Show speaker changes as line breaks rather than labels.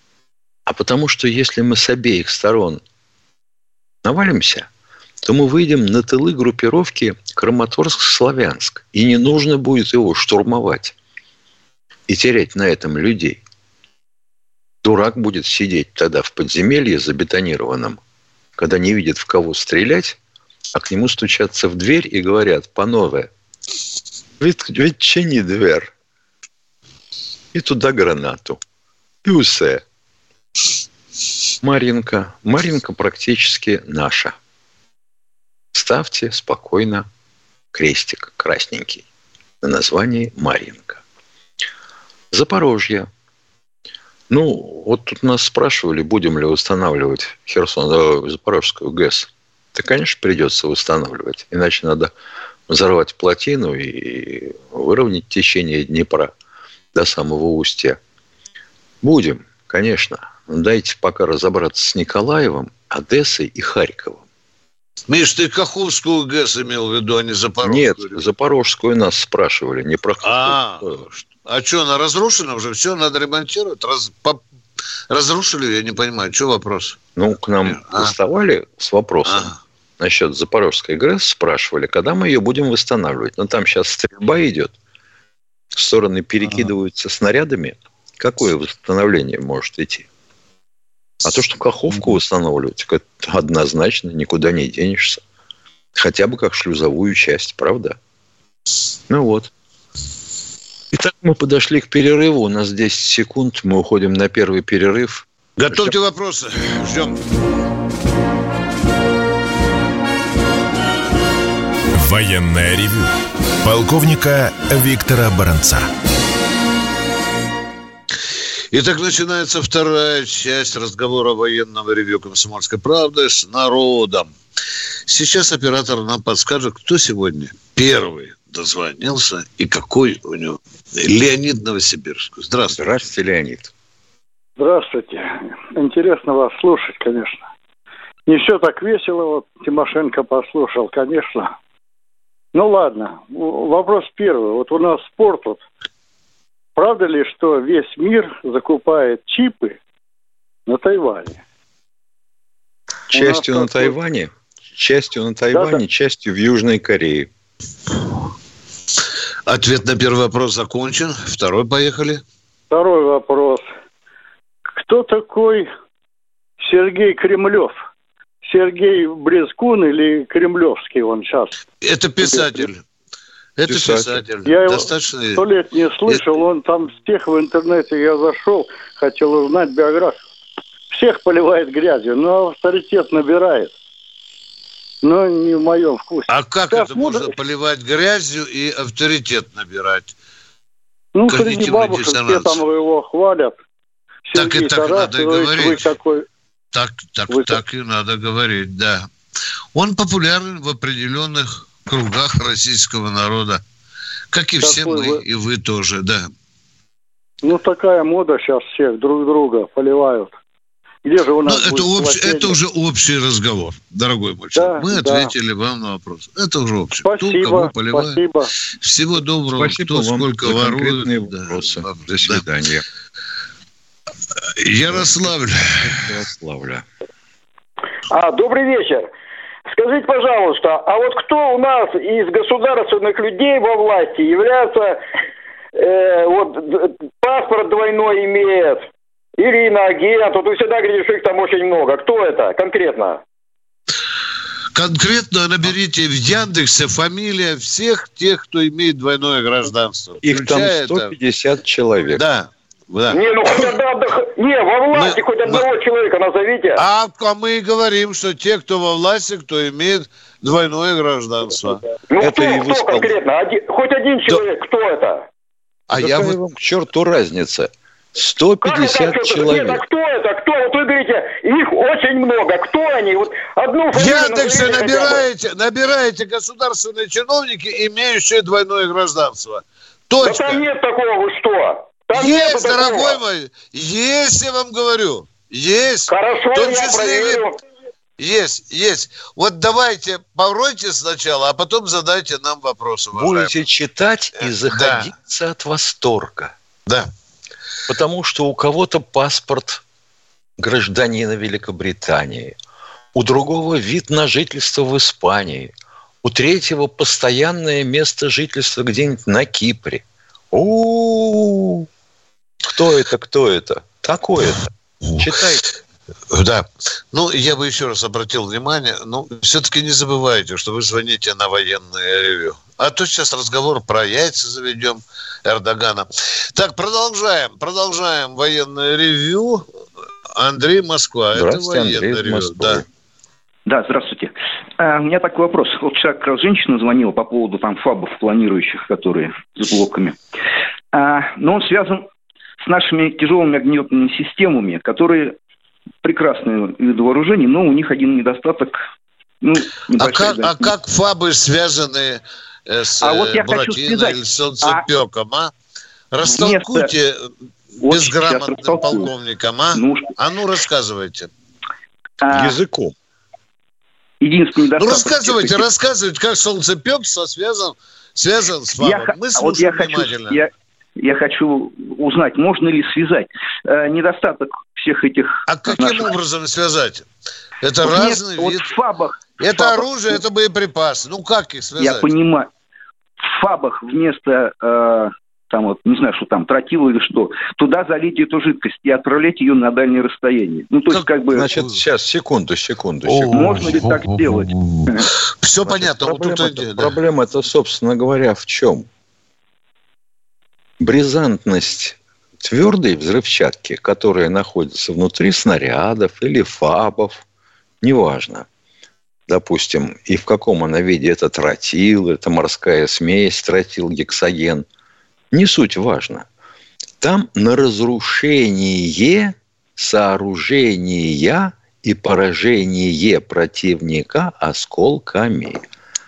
А потому что если мы с обеих сторон навалимся – то мы выйдем на тылы группировки Краматорск-Славянск. И не нужно будет его штурмовать и терять на этом людей. Дурак будет сидеть тогда в подземелье забетонированном, когда не видит, в кого стрелять, а к нему стучатся в дверь и говорят, панове, ведь, ведь чини дверь. И туда гранату. И усе. Маринка. Маринка практически наша – ставьте спокойно крестик красненький на названии Маринка. Запорожье. Ну, вот тут нас спрашивали, будем ли устанавливать Херсон, э, Запорожскую ГЭС. Да, конечно, придется восстанавливать. Иначе надо взорвать плотину и выровнять течение Днепра до самого устья. Будем, конечно. Дайте пока разобраться с Николаевым, Одессой и Харьковом.
Миш, ты Каховскую ГЭС имел в виду, а не Запорожскую?
Нет, Запорожскую нас спрашивали, не про
А, а что, она разрушена уже? Все, надо ремонтировать? Раз, по, разрушили, я не понимаю, что вопрос?
Ну, к нам а? доставали с вопросом а. насчет Запорожской ГЭС, спрашивали, когда мы ее будем восстанавливать. Но ну, там сейчас стрельба идет, стороны перекидываются а. снарядами. Какое восстановление может идти? А то, что Каховку восстанавливать, это однозначно никуда не денешься. Хотя бы как шлюзовую часть, правда? Ну вот. Итак, мы подошли к перерыву. У нас 10 секунд. Мы уходим на первый перерыв.
Готовьте Ждем. вопросы. Ждем.
Военная ревю. Полковника Виктора Баранца.
Итак, начинается вторая часть разговора военного ревю «Комсомольской правды» с народом. Сейчас оператор нам подскажет, кто сегодня первый дозвонился и какой у него. Леонид Новосибирск. Здравствуйте.
Здравствуйте, Леонид.
Здравствуйте. Интересно вас слушать, конечно. Не все так весело, вот Тимошенко послушал, конечно. Ну ладно, вопрос первый. Вот у нас спорт вот Правда ли, что весь мир закупает чипы на Тайване?
Частью на Тайване, частью на Тайване, да, да. частью в Южной Корее.
Ответ на первый вопрос закончен. Второй поехали.
Второй вопрос. Кто такой Сергей Кремлев? Сергей Брезгун или Кремлевский он сейчас?
Это писатель. Это писатель. писатель.
Я Достаточно... его сто лет не слышал. Он там всех в интернете я зашел, хотел узнать биографию. Всех поливает грязью, но авторитет набирает. Но не в моем вкусе.
А как Сейчас это можно поливать грязью и авторитет набирать?
Ну, среди бабушек все там его хвалят.
Так Сергей и так надо и говорить. Такой... Так, так, вы... так и надо говорить, да. Он популярен в определенных кругах российского народа. Как и все мы, вы... и вы тоже, да.
Ну, такая мода сейчас всех друг друга поливают. Где же у нас
ну, это, общ... это уже общий разговор, дорогой мой. Да, Мы да. ответили вам на вопрос. Это уже общий.
Спасибо, Кто кого поливает. Спасибо.
Всего доброго.
Спасибо Кто вам сколько ворует. Да. Вопросы. До свидания.
Ярославль.
Ярославля.
А, добрый вечер. Скажите, пожалуйста, а вот кто у нас из государственных людей во власти является, э, вот паспорт двойной имеет, Ирина, агент, вот вы всегда говорите, что их там очень много. Кто это конкретно?
Конкретно наберите в Яндексе фамилия всех тех, кто имеет двойное гражданство.
Их там 150 это... человек.
Да.
Да. Не, ну хоть одна, не, во власти мы, хоть одного мы, человека назовите.
А, а мы и говорим, что те, кто во власти, кто имеет двойное гражданство.
Ну это кто, и кто конкретно? Один, хоть один человек, да. кто это?
А Какая я вам к черту разница? 150 как человек.
Нет, а кто это? Кто? Вот вы говорите, их очень много. Кто они? Вот одну
В Яндексе набираете, набираете государственные чиновники, имеющие двойное гражданство. Точка.
Да там нет такого, вы что?
Там есть, дорогой такого. мой, есть, я вам говорю. Есть.
Хорошо, в том я проверю.
Есть, есть. Вот давайте поройте сначала, а потом задайте нам вопросы.
Будете читать и э, заходиться да. от восторга.
Да.
Потому что у кого-то паспорт гражданина Великобритании, у другого вид на жительство в Испании, у третьего постоянное место жительства где-нибудь на Кипре. У-у-у! Кто это, кто это? Такое-то. Читайте.
Да. Ну, я бы еще раз обратил внимание, ну, все-таки не забывайте, что вы звоните на военное ревю. А то сейчас разговор про яйца заведем Эрдогана. Так, продолжаем. Продолжаем военное ревю. Андрей Москва.
Это военное Андрей ревю. Да.
Да, здравствуйте. А, у меня такой вопрос. Вот раз женщина звонила по поводу там фабов планирующих, которые с блоками. А, но он связан с нашими тяжелыми огнеметными системами, которые прекрасные виды вооружений, но у них один недостаток
Ну, а, как, а как ФАБы связаны э, с а вот я Буратино или солнцепеком, а? а? Растолкуйте вместо... безграмотным полковникам, а? Ну, а ну, рассказывайте.
А... Языком.
Единственный Ну, рассказывайте, этих... рассказывайте, как солнцепек связан, связан с ФАБом.
Я, Мы вот я внимательно. Хочу, я, я хочу узнать, можно ли связать э, недостаток всех этих...
А каким наших... образом связать? Это вот разный нет, вид. Вот в ФАБах... Это ФАБах, оружие, это боеприпасы. Ну, как их связать?
Я понимаю. В ФАБах вместо э, там вот, не знаю, что там, тротил или что, туда залить эту жидкость и отправлять ее на дальнее расстояние. Ну, то есть, как бы...
Значит, сейчас, секунду, секунду,
секунду. Можно ли так сделать?
Все понятно.
Проблема, это, собственно говоря, в чем? Бризантность твердой взрывчатки, которая находится внутри снарядов или фабов, неважно, допустим, и в каком она виде, это тротил, это морская смесь, тротил, гексоген – не суть важно. Там на разрушение сооружения и поражение противника осколками.